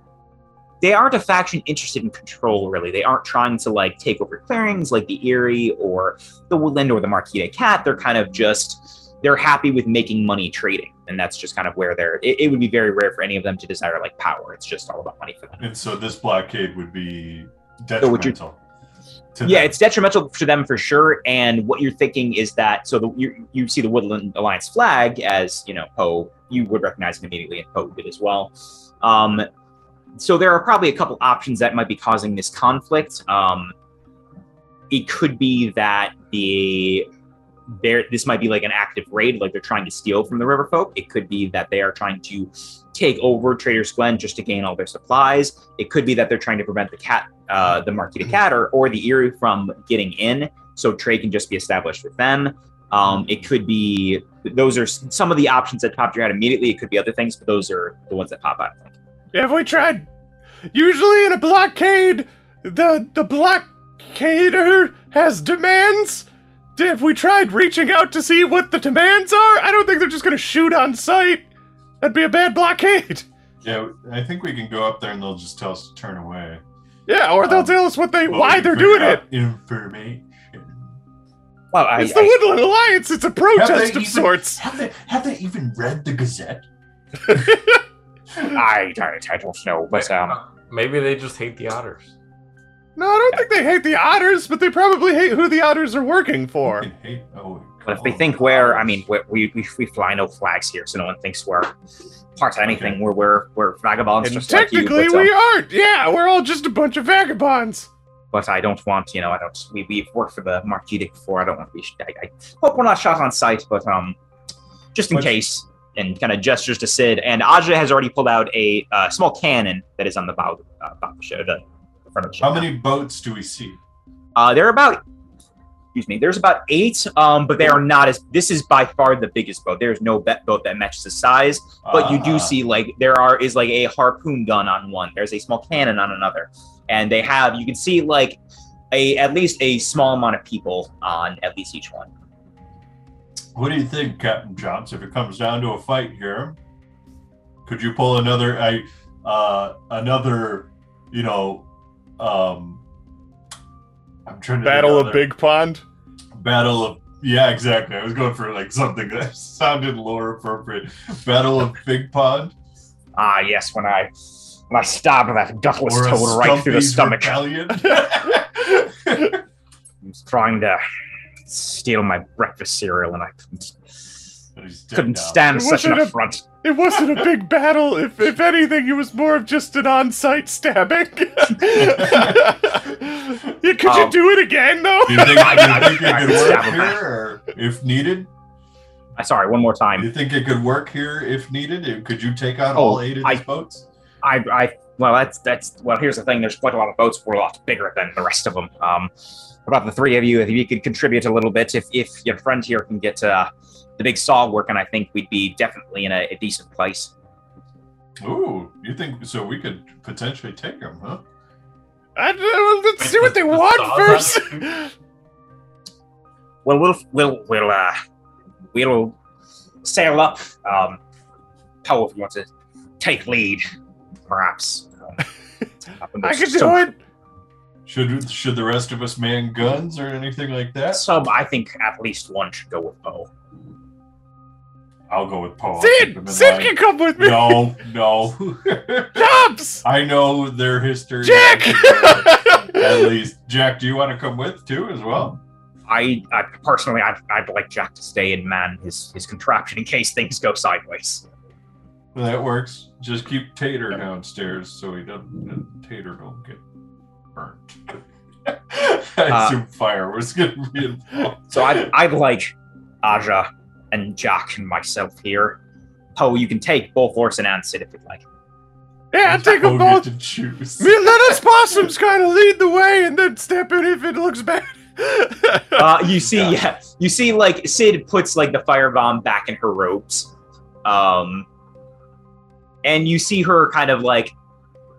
they aren't a faction interested in control really they aren't trying to like take over clearings like the erie or the woodland or the marquita cat they're kind of just they're happy with making money trading and that's just kind of where they're it, it would be very rare for any of them to desire like power it's just all about money for them And so this blockade would be So would you- detrimental. to yeah them. it's detrimental to them for sure and what you're thinking is that so the, you, you see the woodland alliance flag as you know poe you would recognize it immediately and poe did as well um, so there are probably a couple options that might be causing this conflict um, it could be that the there this might be like an active raid like they're trying to steal from the river folk it could be that they are trying to take over traders glen just to gain all their supplies it could be that they're trying to prevent the cat uh, the marquita cat or, or the erie from getting in so trade can just be established with them um, it could be those are s- some of the options that popped your head immediately it could be other things but those are the ones that pop out Have we tried? Usually in a blockade, the the blockader has demands. Have we tried reaching out to see what the demands are? I don't think they're just gonna shoot on sight. That'd be a bad blockade. Yeah, I think we can go up there and they'll just tell us to turn away. Yeah, or they'll Um, tell us what they But why we they're figured doing it. out Information. well I, It's the Woodland Alliance. It's a protest even- of sorts. Have they have they even read the Gazette? I, I, I don't know but um, Maybe they just hate the otters. No, I don't think they hate the otters, but they probably hate who the otters are working for. Fucking hate- oh, But if they God. think we're, I mean, we're, we, we we fly no flags here, so no one thinks we're part of anything. Okay. We're we're we're vagabonds, And just like you. technically, But, um, we aren't. Yeah, we're all just a bunch of vagabonds. but I don't want, you know, I don't. We we've worked for the Marquidic before. I don't want to be. sh- I, I hope we're not shot on sight, but um, just in But- case. And kind of gestures to Sid, and Aja has already pulled out a uh, small cannon that is on the bow, uh, bow of the ship, the, the front of the ship. How many boats do we see? Uh, there are about, excuse me, there's about eight, um, but they are not as. This is by far the biggest boat. There's no bet boat that matches the size, but you Ah, do see like there are is like a harpoon gun on one. There's a small cannon on another, and they have you can see like a at least a small amount of people on at least each one. What do you think, Captain Johns? If it comes down to a fight here, could you pull another I uh another, you know, um I'm trying to think Battle of another- Big Pond. Battle of yeah, exactly. I was going for like something that sounded lore appropriate. Battle of Big Pond Ah, yes, when I when I stabbed that gutless or a toad right through the Stumpy's stomach, Rebellion. he was trying to steal my breakfast cereal, and I couldn't, But he's dead couldn't now. stand It such an wasn't a- affront. It wasn't a big battle. If, if anything, it was more of just an on-site stabbing. yeah, could Um, you do it again, though? Do you think, I- I- do you think I it would could stab work him. here, or if needed? I sorry, one more Do time. you think it could work here if needed? And Could you take out Oh, all eight of I- these boats? I, I, well, that's that's well. Here's the thing: there's quite a lot of boats. We're a lot bigger than the rest of them. Um, what about the three of you? If you could contribute a little bit, if if your friend here can get uh, the big saw working, I think we'd be definitely in a, a decent place. Ooh, you think so? We could potentially take them, huh? I don't know, let's see what they The want saws first. Well, we'll we'll we'll uh, we'll sail up. Um, Poe, if you want to take lead, perhaps. Um, up in the I could sub- do it. Should should the rest of us man guns or anything like that? Sub, I think at least one should go with Poe. I'll go with Paul. Sid, Sid can come with me. No, no. Jobs, I know their history. Jack. At least, Jack, do you want to come with too as well? I, I personally, I'd, I'd like Jack to stay and man his, his contraption in case things go sideways. That works. Just keep Tater downstairs so he doesn't Tater don't get burnt. I Uh, assume fire was gonna be involved. So I'd, I'd like Aja and Jack and myself here. Poe, you can take both Orson and Sid if you'd like. Yeah, take them Own it both. to choose. Me and Lennox Possum's kind of lead the way and then step in if it looks bad. Oh, Uh, you see, Yeah. yeah. you see, like Sid puts like the firebomb back in her ropes, um, and you see her kind of like